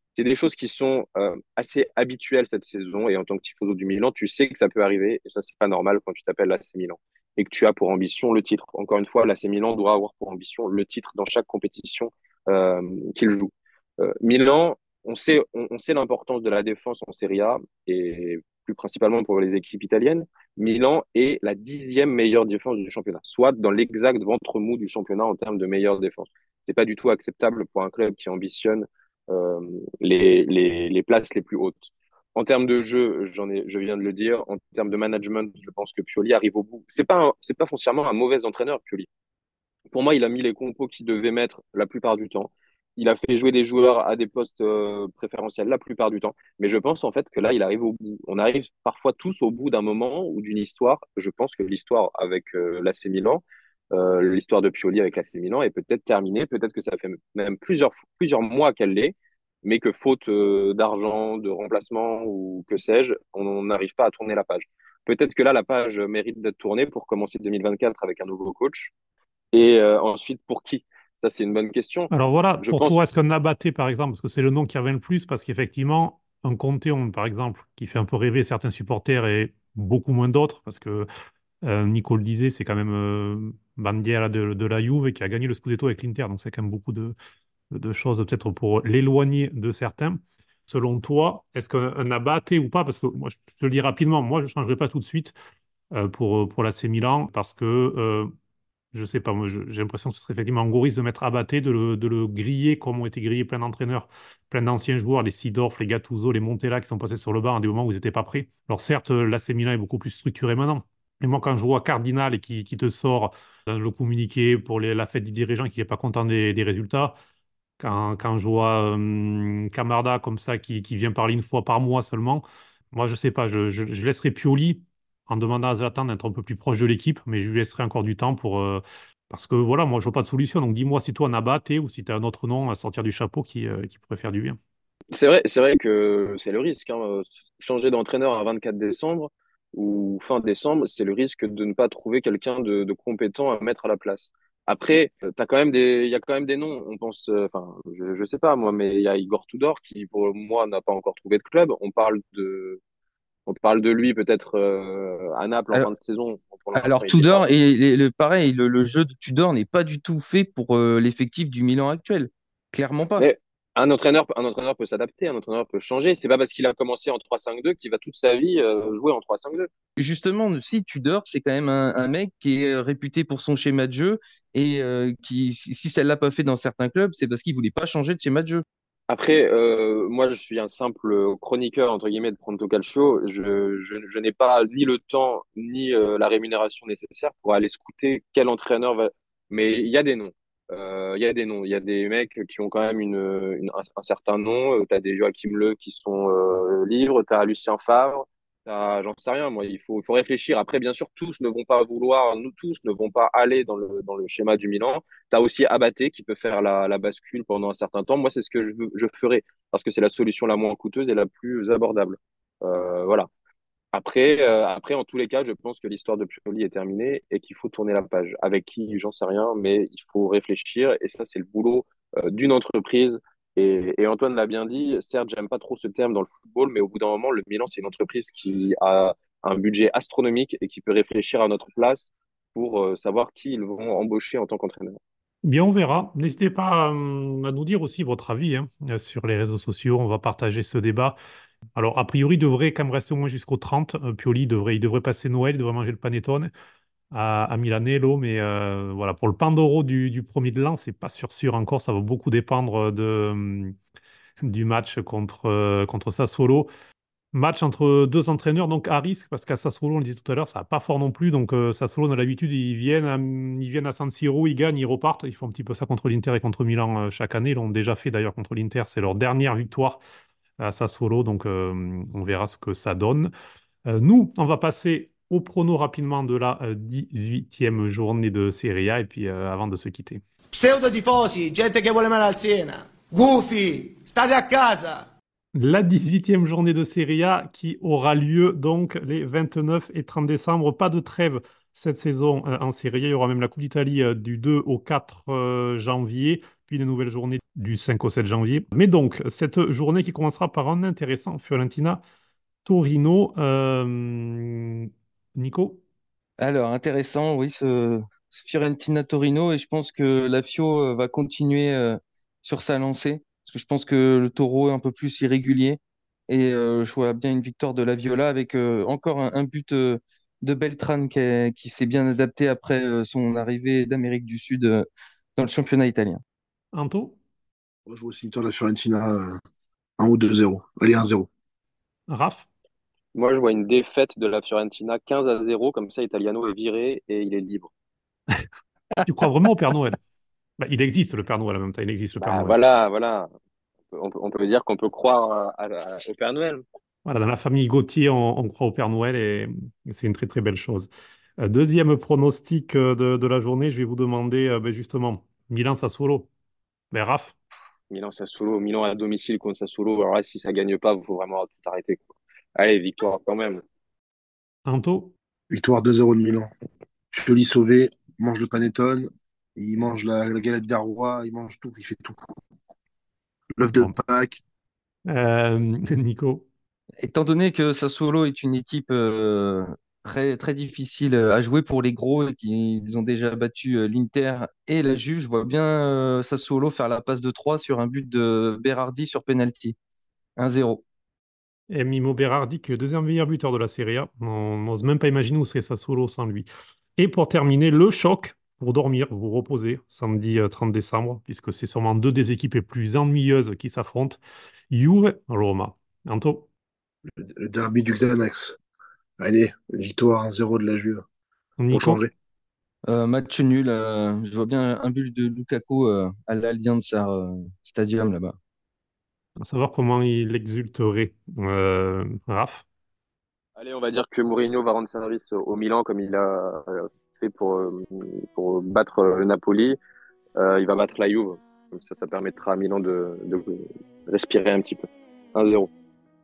C'est des choses qui sont euh, assez habituelles cette saison et en tant que tifoso du Milan, tu sais que ça peut arriver et ça, c'est pas normal quand tu t'appelles l'AC Milan et que tu as pour ambition le titre. Encore une fois, l'AC Milan doit avoir pour ambition le titre dans chaque compétition euh, qu'il joue. Milan, on sait l'importance de la défense en Serie A et plus principalement pour les équipes italiennes. Milan est la dixième meilleure défense du championnat, soit dans l'exact ventre mou du championnat en termes de meilleure défense. C'est pas du tout acceptable pour un club qui ambitionne euh, les, les, places les plus hautes. En termes de jeu, j'en ai, je viens de le dire. En termes de management, je pense que Pioli arrive au bout. C'est pas, pas foncièrement un mauvais entraîneur, Pioli. Pour moi, il a mis les compos qu'il devait mettre la plupart du temps. Il a fait jouer des joueurs à des postes euh, préférentiels la plupart du temps. Mais je pense en fait que là, il arrive au bout. On arrive parfois tous au bout d'un moment ou d'une histoire. Je pense que l'histoire avec euh, l'AC Milan, euh, l'histoire de Pioli avec l'AC Milan est peut-être terminée. Peut-être que ça fait même plusieurs, mois qu'elle l'est, mais que faute d'argent, de remplacement ou que sais-je, on n'arrive pas à tourner la page. Peut-être que là, la page mérite d'être tournée pour commencer 2024 avec un nouveau coach. Et ensuite, pour qui? Ça, c'est une bonne question. Alors voilà, Je pour pense, toi, est-ce qu'un Abaté, par exemple, parce que c'est le nom qui revient le plus, parce qu'effectivement, un Conte, on- par exemple, qui fait un peu rêver certains supporters et beaucoup moins d'autres, parce que euh, Nico le disait, c'est quand même euh, Bandiera de, de la Juve qui a gagné le Scudetto avec l'Inter, donc c'est quand même beaucoup de, de choses peut-être pour l'éloigner de certains. Selon toi, est-ce qu'un un Abaté ou pas, parce que moi, je te le dis rapidement, moi, je ne changerai pas tout de suite euh, pour, pour l'AC Milan, parce que euh, je sais pas, moi j'ai l'impression que ce serait effectivement angoriste de mettre Abaté, de le, de le griller comme ont été grillés plein d'entraîneurs, plein d'anciens joueurs, les Sidorf, les Gattuso, les Montella qui sont passés sur le banc à des moments où ils n'étaient pas prêts. Alors certes, l'AC Milan est beaucoup plus structuré maintenant. Et moi, quand je vois Cardinal et qui, qui te sort dans le communiqué pour les- la fête du dirigeant qui n'est pas content des, résultats, quand, quand je vois euh, Camarda comme ça qui, qui vient parler une fois par mois seulement, moi je sais pas, je, je, je laisserai Pioli en demandant à Zlatan d'être un peu plus proche de l'équipe, mais je lui laisserai encore du temps pour, euh, parce que voilà, moi je vois pas de solution. Donc dis-moi si toi Nabat ou si tu as un autre nom à sortir du chapeau qui, euh, qui pourrait faire du bien. c'est vrai, c'est vrai que c'est le risque. hein. Changer d'entraîneur à 24 décembre ou fin décembre, c'est le risque de ne pas trouver quelqu'un de, compétent à mettre à la place. Après, il y a quand même des noms. On pense, euh, enfin, je, je sais pas moi, mais il y a Igor Tudor qui, pour moi, n'a pas encore trouvé de club. On parle de, on parle de lui peut-être euh, à Naples en Alors, fin de saison. Alors Tudor, et le, pareil, le, le jeu de Tudor n'est pas du tout fait pour euh, l'effectif du Milan actuel. Clairement pas. Mais un entraîneur, un entraîneur peut s'adapter, un entraîneur peut changer. C'est pas parce qu'il a commencé en 3-5-2 qu'il va toute sa vie euh, jouer en 3-5-2. Justement, si Tudor, c'est quand même un, un mec qui est réputé pour son schéma de jeu et qui, si si ça l'a pas fait dans certains clubs, c'est parce qu'il voulait pas changer de schéma de jeu. Après, euh, moi, je suis un simple chroniqueur, entre guillemets, de Pronto Calcio. Je, je, je n'ai pas ni le temps ni euh, la rémunération nécessaire pour aller scouter quel entraîneur va. Mais il y a des noms. Euh, Il y a des noms. Il y a des mecs qui ont quand même une, une- un, certain nom. Tu as des Joachim Le qui sont euh, libres. Tu as Lucien Favre. J'en sais rien, moi. Il faut, il faut réfléchir. Après, bien sûr, tous ne vont pas vouloir, nous tous ne vont pas aller dans le, dans le schéma du Milan. Tu as aussi Abaté qui peut faire la, la bascule pendant un certain temps. Moi, c'est ce que je, je ferais parce que c'est la solution la moins coûteuse et la plus abordable. Euh, voilà. Après, euh, après, en tous les cas, je pense que l'histoire de Pioli est terminée et qu'il faut tourner la page. Avec qui, j'en sais rien, mais il faut réfléchir et ça, c'est le boulot euh, d'une entreprise. Et, Antoine l'a bien dit, certes, j'aime pas trop ce terme dans le football, mais au bout d'un moment, le Milan, c'est une entreprise qui a un budget astronomique et qui peut réfléchir à notre place pour euh, savoir qui ils vont embaucher en tant qu'entraîneur. Bien, on verra. N'hésitez pas euh, à nous dire aussi votre avis hein, sur les réseaux sociaux. On va partager ce débat. Alors, a priori, il devrait quand même rester au moins jusqu'au 30. Euh, Pioli devrait, il devrait passer Noël, il devrait manger le panettone à, Milanello. Mais euh, voilà, pour le Pandoro du, premier de l'an, c'est pas sûr sûr encore. Ça va beaucoup dépendre de, euh, du match contre, euh, contre Sassuolo. Match entre deux entraîneurs, donc à risque, parce qu'à Sassuolo, on le disait tout à l'heure, ça va pas fort non plus. Donc euh, Sassuolo, on a l'habitude, ils viennent, à, ils viennent à San Siro, ils gagnent, ils repartent. Ils font un petit peu ça contre l'Inter et contre Milan euh, chaque année. Ils l'ont déjà fait d'ailleurs contre l'Inter. C'est leur dernière victoire à Sassuolo, donc on verra ce que ça donne. nous, on va passer au prono rapidement de la 18e journée de Serie A et puis avant de se quitter. Pseudo tifosi, gente che vuole male al Siena. Gufi, state a casa. La 18e journée de Serie A qui aura lieu donc les 29 et 30 décembre. Pas de trêve cette saison euh, en Serie A. Il y aura même la Coupe d'Italie euh, du 2 au 4 euh, janvier, puis une nouvelle journée du 5 au 7 janvier. Mais donc, cette journée qui commencera par un intéressant Fiorentina Torino. Nico? Alors, intéressant, oui, ce, Fiorentina Torino, et je pense que la Fio va continuer sur sa lancée, parce que je pense que le taureau est un peu plus irrégulier. Et je vois bien une victoire de la Viola avec encore un, but de Beltran qui, s'est bien adapté après euh, son arrivée d'Amérique du Sud euh, dans le championnat italien. Anto? Moi, je vois aussi une la Fiorentina 1 ou 2-0. Allez, 1-0. Raph? Moi, je vois une défaite de la Fiorentina 15 à 0. Comme ça, Italiano est viré et il est libre. tu crois vraiment au Père Noël? Bah, Il existe le Père Noël en même temps. Il existe le Père bah, Noël. Voilà, voilà. On peut, dire qu'on peut croire au Père Noël. Voilà, dans la famille Gauthier, on, croit au Père Noël et, c'est une très très belle chose. Euh, deuxième pronostic euh, de, la journée, je vais vous demander euh, ben, justement Milan-Sassuolo. Ben, Raph? Milan-Sassuolo, Milan à domicile contre Sassuolo. Alors là, si ça gagne pas, il faut vraiment tout arrêter. Allez, victoire quand même. Anto Victoire 2-0 de Milan. Joli sauvé, mange le panettone, il mange la, galette garrois, il mange tout, il fait tout. L'œuf de Pâques. Nico Étant donné que Sassuolo est une équipe euh, très, très difficile à jouer pour les gros et qu'ils ont déjà battu euh, l'Inter et la Juve, je vois bien euh, Sassuolo faire la passe de 3 sur un but de Berardi sur penalty. 1-0. Et Mimo Berardi, qui est le deuxième meilleur buteur de la Serie A. On n'ose même pas imaginer où serait Sassuolo sans lui. Et pour terminer, le choc pour dormir, vous reposer samedi 30 décembre, puisque c'est sûrement deux des équipes les plus ennuyeuses qui s'affrontent. Juve-Roma. Anto le derby du Xanax. Allez, victoire 1-0 de la Juve. Pour changer. Euh, match nul. Euh, je vois bien un but de Lukaku euh, à l'Allianz Stadium là-bas. À savoir comment il exulterait. Raph Allez, on va dire que Mourinho va rendre service au Milan comme il a fait pour, pour battre le Napoli. il va battre la Juve. Donc ça, ça permettra à Milan de, de respirer un petit peu. 1-0.